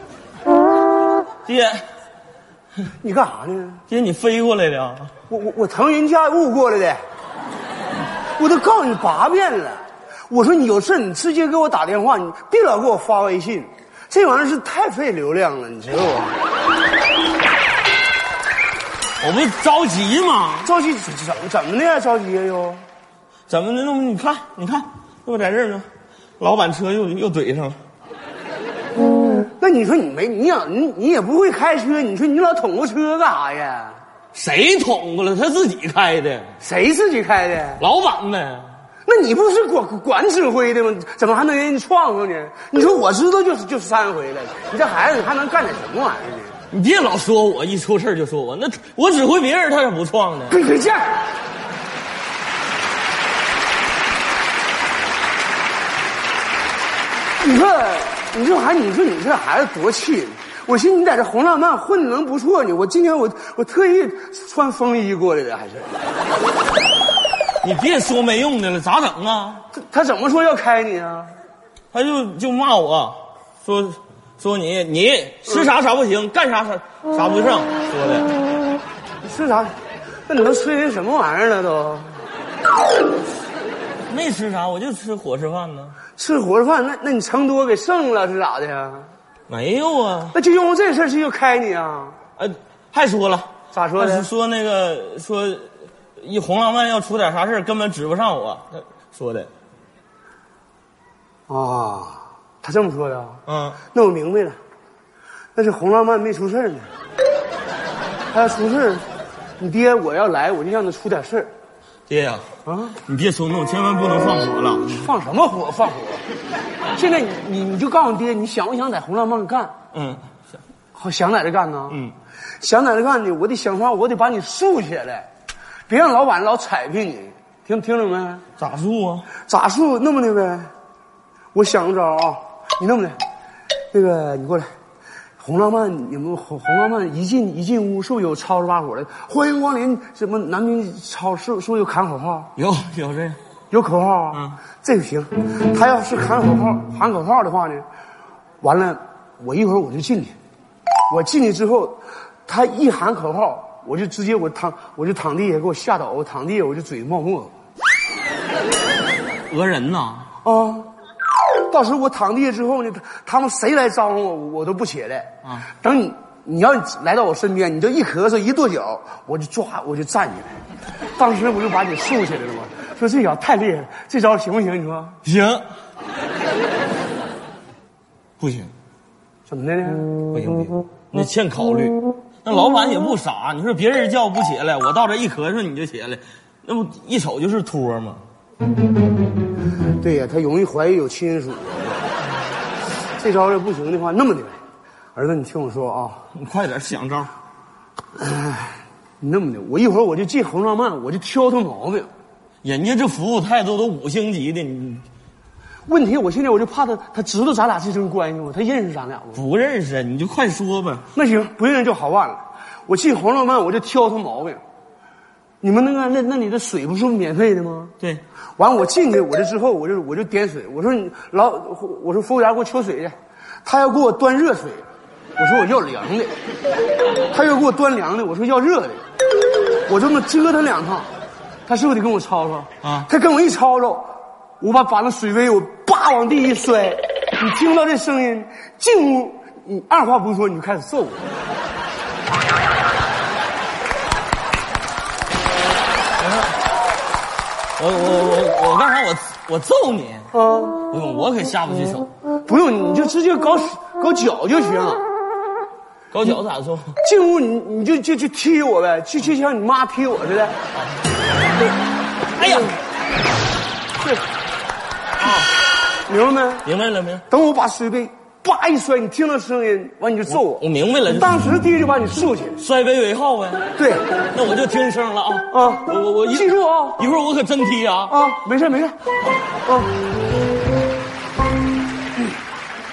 吗？爹，你干啥呢？爹，你飞过来啊的？我我我腾云驾雾过来的，我都告诉你八遍了。我说你有事你直接给我打电话，你别老给我发微信，这玩意儿是太费流量了，你知道吗？我不着急吗？着急怎怎怎么的呀？着急呀又？怎么的？那不你看，你看，那不在这儿呢，老板车又又怼上了。那你说你没你想你你也不会开车，你说你老捅过车干啥呀？谁捅过了？他自己开的，谁自己开的？老板呗。那你不是管管指挥的吗？怎么还能让人撞上呢？你说我知道就是就三回了，你这孩子你还能干点什么玩意儿呢？你别老说我，一出事儿就说我。那我指挥别人，他咋不撞呢？给给劲儿！你说，你这孩子，你说你这孩子多气人！我寻思你在这红浪漫混的能不错呢，我今天我我特意穿风衣过来的，还是你别说没用的了，咋整啊？他他怎么说要开你啊？他就就骂我，说说你你吃啥啥不行，干啥啥啥不上，说的。你吃啥？那你都吹人什么玩意儿了都？没吃啥，我就吃伙食饭呢。吃活着饭，那那你成多给剩了是咋的呀？没有啊，那就因为这事儿就要开你啊？呃，还说了，咋说的还说那个说，一红浪漫要出点啥事儿，根本指不上我。他说的，啊，他这么说的啊。嗯，那我明白了，那是红浪漫没出事儿呢。他要出事儿，你爹我要来，我就让他出点事儿爹呀、啊！你别冲动，千万不能放火了。放什么火？放火！现在你你你就告诉爹，你想不想在红浪漫干？嗯，好，想在这干呢？嗯，想在这干呢，我得想法，我得把你竖起来，别让老板老踩平你，听听着没？咋住啊？咋竖那么的呗？我想个招儿啊，你那么的，那个你过来，红浪漫，你们红红浪漫一进一进屋，是不是有吵着把火的？欢迎光临什么南滨超市，是不是有喊口号？有有这样，有口号啊？嗯这个行，他要是喊口号喊口号的话呢，完了，我一会儿我就进去，我进去之后，他一喊口号，我就直接我躺我就躺地下给我吓倒，我躺地下我就嘴冒沫。讹人呐！啊，到时候我躺地下之后呢，他他们谁来招呼我，我都不起来。啊等你你要来到我身边，你就一咳嗽一跺脚，我就抓我就站起来，当时我就把你竖起来了嘛。说这招太厉害了，这招行不行？你说行， 不行，怎么的呢？不行不行，你欠考虑。那老板也不傻，你说别人叫不起来，我到这一咳嗽你就起来，那不一瞅就是托吗？嗯对呀、他容易怀疑有亲属。这招要不行的话，那么的呗，儿子，你听我说啊，你快点想招。你那么的，我一会儿我就借红浪漫，我就挑他毛病。人家这服务态度都五星级的，你问题我现在我就怕他，他知道咱俩这层关系吗？他认识咱俩不？不认识你就快说呗。那行，不认识就好办了。我借红浪漫，我就挑他毛病。你们那个那那里的水不是免费的吗？对，完我进去，我这之后我就我就点水，我说你老，我说服务员给我取水去，他要给我端热水，我说我要凉的，他又给我端凉的，我说要热的，我这么折腾两趟，他是不是得跟我吵吵啊他跟我一吵吵，我把把那水杯我叭往地一摔，你听到这声音，进屋，你二话不说你就开始揍我。我我我我干啥？我我揍你？啊，不用，我可下不去嗯手。不用，你就直接搞搞脚就行。高脚咋揍？进屋你你就就就踢我呗，就就像你妈踢我似的。哎呀，是，哎啊明白没？明白了没？等我把水杯叭一摔，你听到声音，完你就揍我。我明白了，当时第一就把你竖起来。摔杯为号呗。啊对，那我就听声了啊啊我我我一记住啊一会儿我可真踢啊！啊，没事没事。啊，嗯